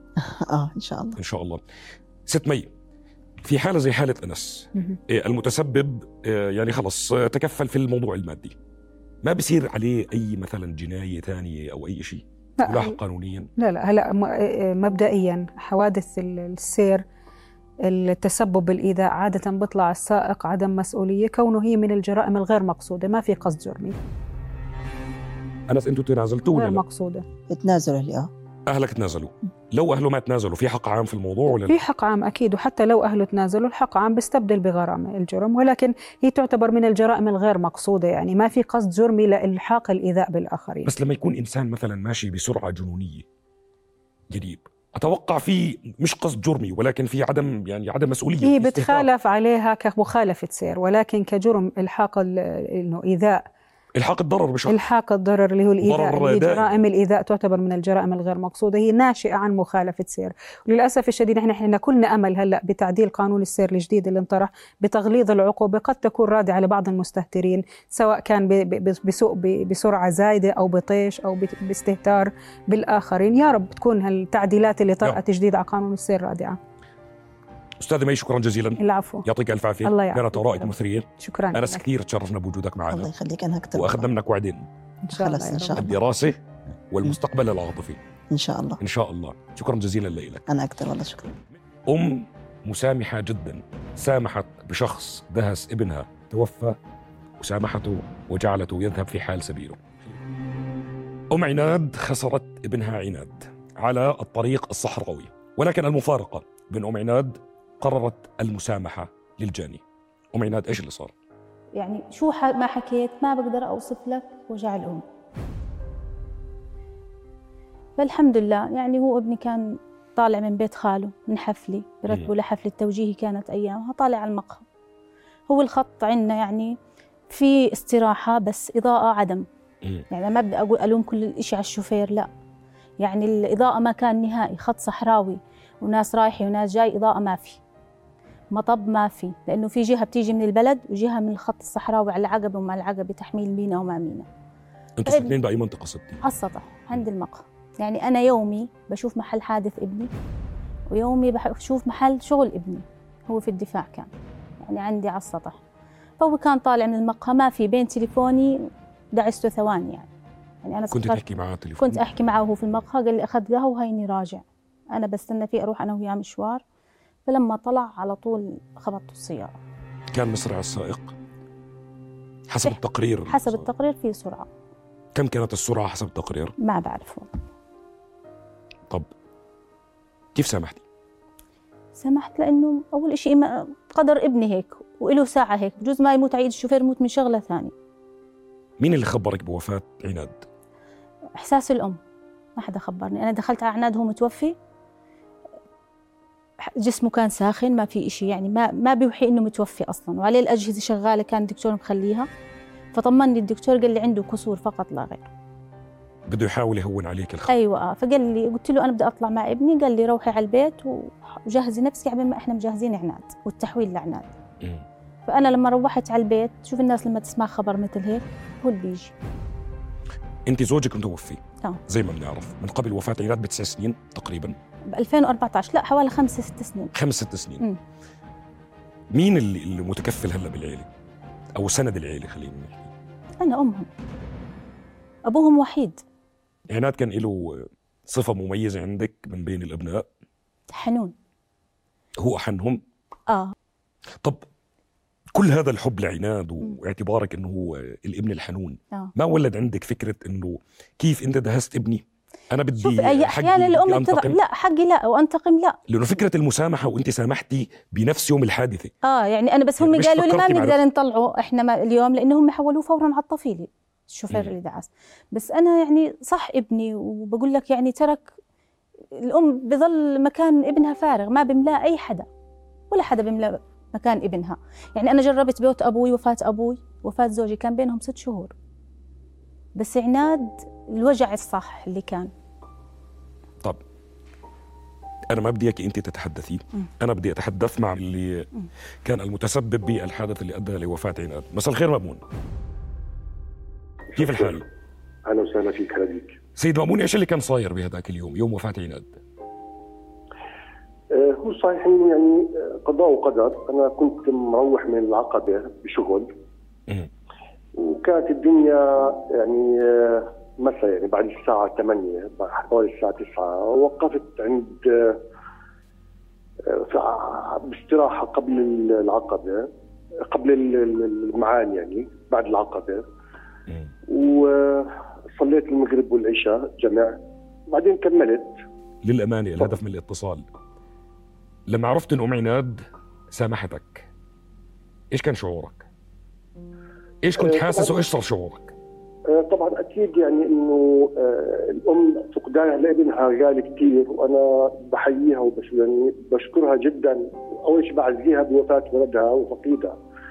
اه ان شاء الله إن شاء الله ست مي في حالة زي حالة أنس إيه، المتسبب إيه، يعني خلص آه، تكفل في الموضوع المادي ما بصير عليه أي مثلا جناية تانية أو أي شيء ملاحق قانونيا لا لا هلا م- آه، مبدئيا حوادث ال- السير التسبب بالإيذاء عادة بيطلع السائق عدم مسؤولية كونه هي من الجرائم الغير مقصودة ما في قصد جرمي أنس أنتوا تنازلتوا ولا غير لا؟ مقصودة تنازل اهلي اه أهلك تنازلوا لو أهله ما تنازلوا في حق عام في الموضوع ولا لا؟ في حق عام أكيد وحتى لو أهله تنازلوا الحق عام بيستبدل بغرامة الجرم ولكن هي تعتبر من الجرائم الغير مقصودة يعني ما في قصد جرمي لإلحاق الإيذاء بالآخرين بس لما يكون انسان مثلا ماشي بسرعه جنونيه جديد اتوقع في مش قصد جرمي ولكن في عدم يعني عدم مسؤوليه هي استهتار. إيه، بتخالف عليها كمخالفة سير ولكن كجرم إلحاق ال- إنه إيذاء الحاق الضرر بشخص إلحاق الضرر اللي هو الإيذاء ضرر اللي هي دائم. جرائم الإيذاء تعتبر من الجرائم الغير مقصودة هي ناشئة عن مخالفة سير وللأسف الشديد نحن إحنا كلنا أمل هلأ بتعديل قانون السير الجديد اللي انطرح بتغليظ العقوبة قد تكون رادعة لبعض المستهترين سواء كان ب- ب- بسوق ب- بسرعة زايدة أو بطيش أو بت- باستهتار بالآخرين يا رب تكون هالتعديلات اللي طرأت جديد على قانون السير رادعة استاذ مي شكرا جزيلا العفو يعطيك الف عافيه الله يعافيك. كانت ارائك مثريه شكرا انس لك. كثير تشرفنا بوجودك الله معنا يخليك انا اكتر واخذنا منك وعدين إن شاء الله خلص يا إن رب. شاء الله. الدراسه والمستقبل العاطفي ان شاء الله ان شاء الله شكرا جزيلا لك انا اكتر والله شكرا ام مسامحه جدا سامحت بشخص دهس ابنها توفى وسامحته وجعلته يذهب في حال سبيله أم عناد خسرت ابنها عناد على الطريق الصحراوي ولكن المفارقة بين أم عناد قررت المسامحة للجاني أم عناد إيش اللي صار؟ يعني شو ح- ما حكيت ما بقدر أوصف لك وجع الأم فالحمد لله يعني هو ابني كان طالع من بيت خاله من حفلة برتبوا لحفلة توجيهي كانت أيامها طالع على المقهى هو الخط عندنا يعني في استراحة بس إضاءة عدم مم. يعني ما بدي أقول ألوم كل الإشي على الشوفير لا يعني الإضاءة ما كان نهائي خط صحراوي وناس رايحة وناس جاي إضاءة ما في مطب ما في لأنه في جهة بتيجي من البلد وجهة من الخط الصحراوي على العقبة وما العقبة تحميل مينا وما مينا أنتوا طيب. الاثنين بأي منطقة ستي؟ على السطح عند المقهى يعني أنا يومي بشوف محل حادث ابني ويومي بح- بشوف محل شغل ابني هو في الدفاع كان يعني عندي على السطح فهو كان طالع من المقهى ما في بين تليفوني دعسته ثواني يعني يعني أنا كنت استغربت. تحكي معاه تليفون كنت احكي معه وهو في المقهى قال لي اخذت قهوه وهيني راجع أنا بستنى فيه أروح أنا وياه مشوار فلما طلع على طول خبطته السيارة كان مسرع السائق حسب إيه، التقرير حسب التقرير في سرعة كم كانت السرعة حسب التقرير ما بعرف والله طب كيف سامحتي سمحت لأنه أول إشي ما قدر ابني هيك وإله ساعة هيك بجوز ما يموت عيد الشوفير يموت من شغلة ثانية مين اللي خبرك بوفاة عناد إحساس الأم ما حدا خبرني أنا دخلت على عناد هو متوفي جسمه كان ساخن ما في إشي يعني ما ما بيوحي إنه متوفي أصلا وعليه الأجهزة شغالة كان الدكتور مخليها فطمني الدكتور قال لي عنده كسور فقط لا غير بده يحاول يهون عليك الخبر ايوه آه. فقال لي قلت له انا بدي اطلع مع ابني قال لي روحي على البيت وجهزي نفسك عبين ما احنا مجهزين عناد والتحويل لعناد مم. فانا لما روحت على البيت شوف الناس لما تسمع خبر مثل هيك هو اللي بيجي انت زوجك متوفي نعم. زي ما بنعرف من قبل وفاة عناد بتسع سنين تقريبا ب 2014 لا حوالي خمس ست سنين خمس ست سنين مم. مين اللي اللي متكفل هلا بالعيله او سند العيله خلينا نحكي انا امهم ابوهم وحيد عناد كان له صفه مميزه عندك من بين الابناء حنون هو احنهم اه طب كل هذا الحب لعناد واعتبارك انه هو الابن الحنون آه. ما ولد عندك فكره انه كيف انت دهست ابني انا بدي شوف اي حقي- احيانا بدي الام بتضع أنتقم. لا حقي لا وانتقم لا لانه فكره المسامحه وانت سامحتي بنفس يوم الحادثه اه يعني انا بس هم مش قالوا لي ما فكرتي بنقدر معرفة. نطلعه احنا ما اليوم لانه هم حولوه فورا على الطفيلي الشوفير مم. اللي دعس بس انا يعني صح ابني وبقول لك يعني ترك الام بظل مكان ابنها فارغ ما بملاه اي حدا ولا حدا بملا مكان ابنها يعني انا جربت بيوت ابوي وفاه ابوي وفاه زوجي كان بينهم ست شهور بس عناد الوجع الصح اللي كان طب انا ما بدي اياكي انت تتحدثي مم. انا بدي اتحدث مع اللي مم. كان المتسبب بالحادث اللي ادى لوفاه عناد مساء الخير مامون كيف الحال اهلا وسهلا فيك هلا بيك سيد مامون ايش اللي كان صاير بهذاك اليوم يوم وفاه عناد آه، هو صحيح إنه يعني آه، قضاء وقدر انا كنت مروح من العقبه بشغل مم. وكانت الدنيا يعني آه، مثلا يعني بعد الساعه 8 بعد حوالي الساعه 9 وقفت عند آه، آه، في- باستراحه قبل العقبه قبل ال- ال- المعاد يعني بعد العقبه مم. وصليت المغرب والعشاء جمع بعدين كملت للامانه الهدف من الاتصال لما عرفت ان ام عناد سامحتك ايش كان شعورك ايش كنت آه، حاسس طبعاً. وايش صار شعورك آه، طبعا اكيد يعني انه آه، الام فقدانها لابنها غالي كثير وانا بحييها وبش يعني بشكرها جدا اول شيء بعزيها بوفاه ولدها وفقيدها